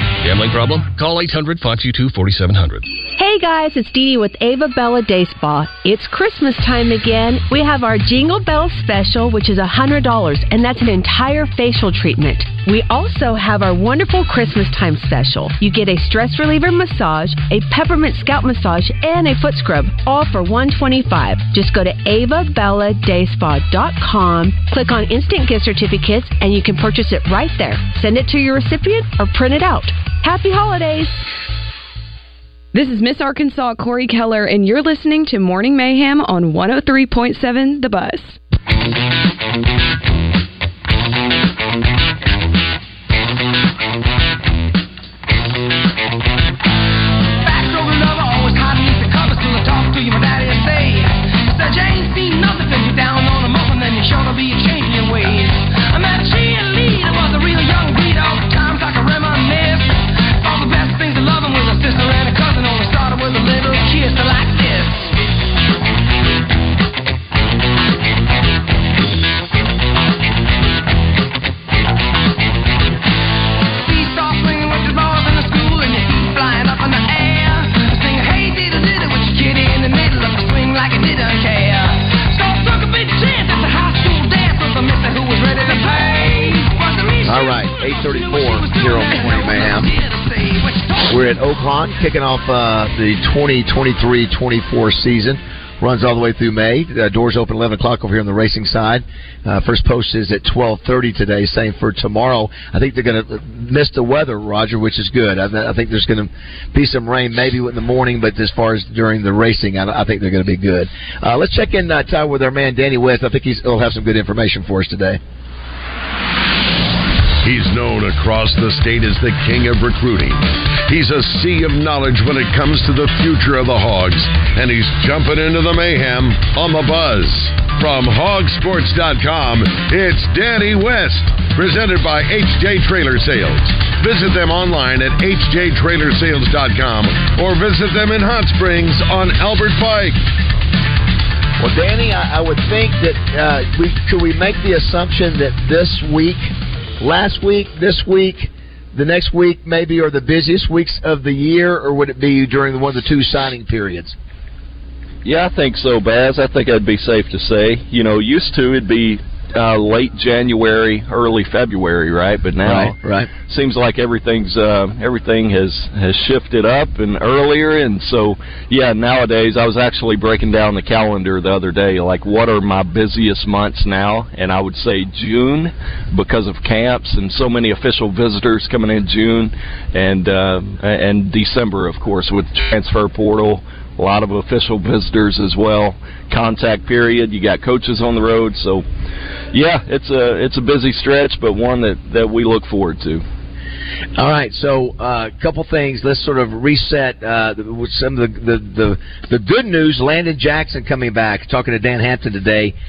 Gambling problem? Call 800 522 4700. Hey guys, it's Dee Dee with Ava Bella Day Spa. It's Christmas time again. We have our Jingle Bell Special, which is $100, and that's an entire facial treatment. We also have our wonderful Christmas time special. You get a stress reliever massage, a peppermint scalp massage, and a foot scrub, all for $125. Just go to avabelladayspa.com, click on Instant Gift Certificates, and you can purchase it right there. Send it to your recipient or print it out. Happy holidays! This is Miss Arkansas Corey Keller, and you're listening to Morning Mayhem on 103.7 The Bus. Back road lover, always hiding beneath the covers till I talk to you. My daddy will say, "Said you ain't seen nothing 'cause you down on the muffin, then you sure to be changing your ways." I met a cheerleader, was a real young breed. All the times I can reminisce. All the best things of loving with a sister and a cousin. Only started with a little kiss like this. Seesaw swinging with the balls in the school and your feet flying up in the air. Sing hey diddle diddle with your kid in the middle of a swing like it didn't care. So I took a big chance at the high school dance with a mister who was ready to play. Wasn't me, she All right, 834 here on Morning Mayhem. We're at Oakland, kicking off uh, the 2023-24 season. Runs all the way through May. Uh, doors open 11 o'clock over here on the racing side. Uh, first post is at 12:30 today. Same for tomorrow. I think they're going to miss the weather, Roger, which is good. I, I think there's going to be some rain maybe in the morning, but as far as during the racing, I, I think they're going to be good. Uh, let's check in uh, time with our man Danny West. I think he's, he'll have some good information for us today. He's known across the state as the king of recruiting. He's a sea of knowledge when it comes to the future of the Hogs, and he's jumping into the mayhem on the buzz. From hogsports.com, it's Danny West, presented by HJ Trailer Sales. Visit them online at hjtrailersales.com or visit them in Hot Springs on Albert Pike. Well, Danny, I, I would think that uh, we could we make the assumption that this week, last week, this week, the next week maybe are the busiest weeks of the year, or would it be during one of the two signing periods? Yeah, I think so, Baz. I think that'd be safe to say. You know, used to it'd be uh, late January, early February, right? But now, Right, right. seems like everything's uh, everything has has shifted up and earlier, and so yeah. Nowadays, I was actually breaking down the calendar the other day, like what are my busiest months now, and I would say June because of camps and so many official visitors coming in June, and uh, and December, of course, with transfer portal. A lot of official visitors as well. Contact period. You got coaches on the road, so yeah, it's a it's a busy stretch, but one that that we look forward to. All right, so a uh, couple things. Let's sort of reset uh, the- with some of the, the the the good news. Landon Jackson coming back. Talking to Dan Hampton today.